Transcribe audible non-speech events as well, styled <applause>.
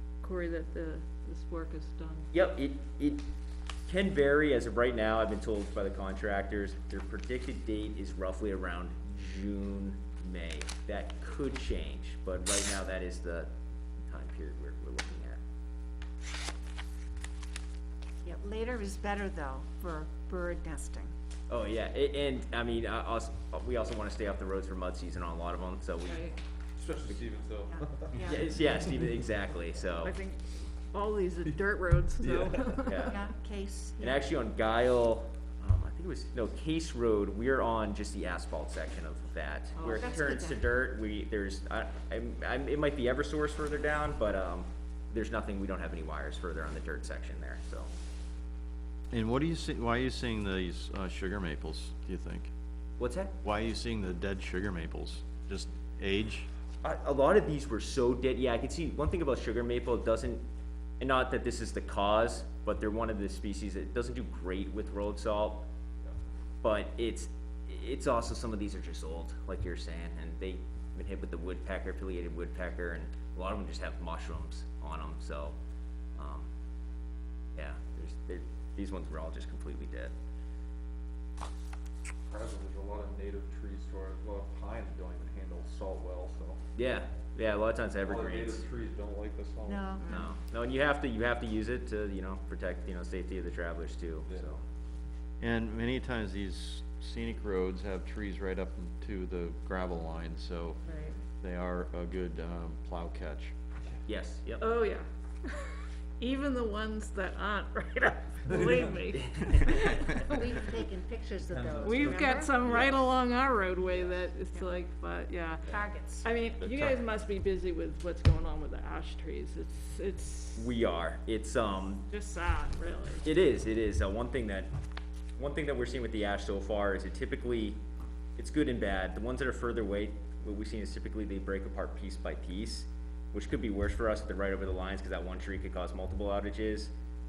Corey, that the, this work is done? Yep, it, it can vary, as of right now, I've been told by the contractors, their predicted date is roughly around June, May. That could change, but right now, that is the time period we're, we're looking at. Yeah, later is better though for bird nesting. Oh, yeah, a- and, I mean, I, also, we also wanna stay off the roads for mud season on a lot of them, so we, Right, Especially Steven, so. <laughs> Yeah, yeah, yes, yeah, Steve, exactly, so. I think all these are dirt roads, so. Yeah. yeah, case. And yeah. actually on Guile, um, I think it was, no, Case Road, we're on just the asphalt section of that. Where it Oh, That's good turns to then. dirt, we, there's, I, I'm, I'm, it might be Eversource further down, but, um, there's nothing, we don't have any wires further on the dirt section there, so. And what are you see, why are you seeing these, uh, sugar maples, do you think? What's that? Why are you seeing the dead sugar maples? Just age? A, a lot of these were so dead, yeah, I could see, one thing about sugar maple, it doesn't, and not that this is the cause, but they're one of the species that doesn't do great with road salt. But it's, it's also, some of these are just old, like you're saying, and they've been hit with the woodpecker, affiliated woodpecker, and a lot of them just have mushrooms on them, so, um, yeah, there's, there, these ones were all just completely dead. Probably there's a lot of native trees to our, a lot of pines don't even handle salt well, so. Yeah, yeah, a lot of times A lot of evergreens. native trees don't like the salt. No, No, no, and you have to, you have to use it to, you know, protect, you know, safety of the travelers too, Yeah. so. And many times these scenic roads have trees right up to the gravel line, so Right. they are a good, um, plow catch. Yes, yep. Oh, yeah. <laughs> Even the ones that aren't <laughs> right up, believe me. <laughs> we've taken pictures of those. We've remember? got some right along our roadway that it's like, but, yeah. Targets. I mean, you guys must be busy with what's going on with the ash trees. It's, it's We are, it's, um, just sad, really. it is, it is, uh, one thing that, one thing that we're seeing with the ash so far is it typically, it's good and bad. The ones that are further away, what we've seen is typically they break apart piece by piece, which could be worse for us if they're right over the lines, cause that one tree could cause multiple outages.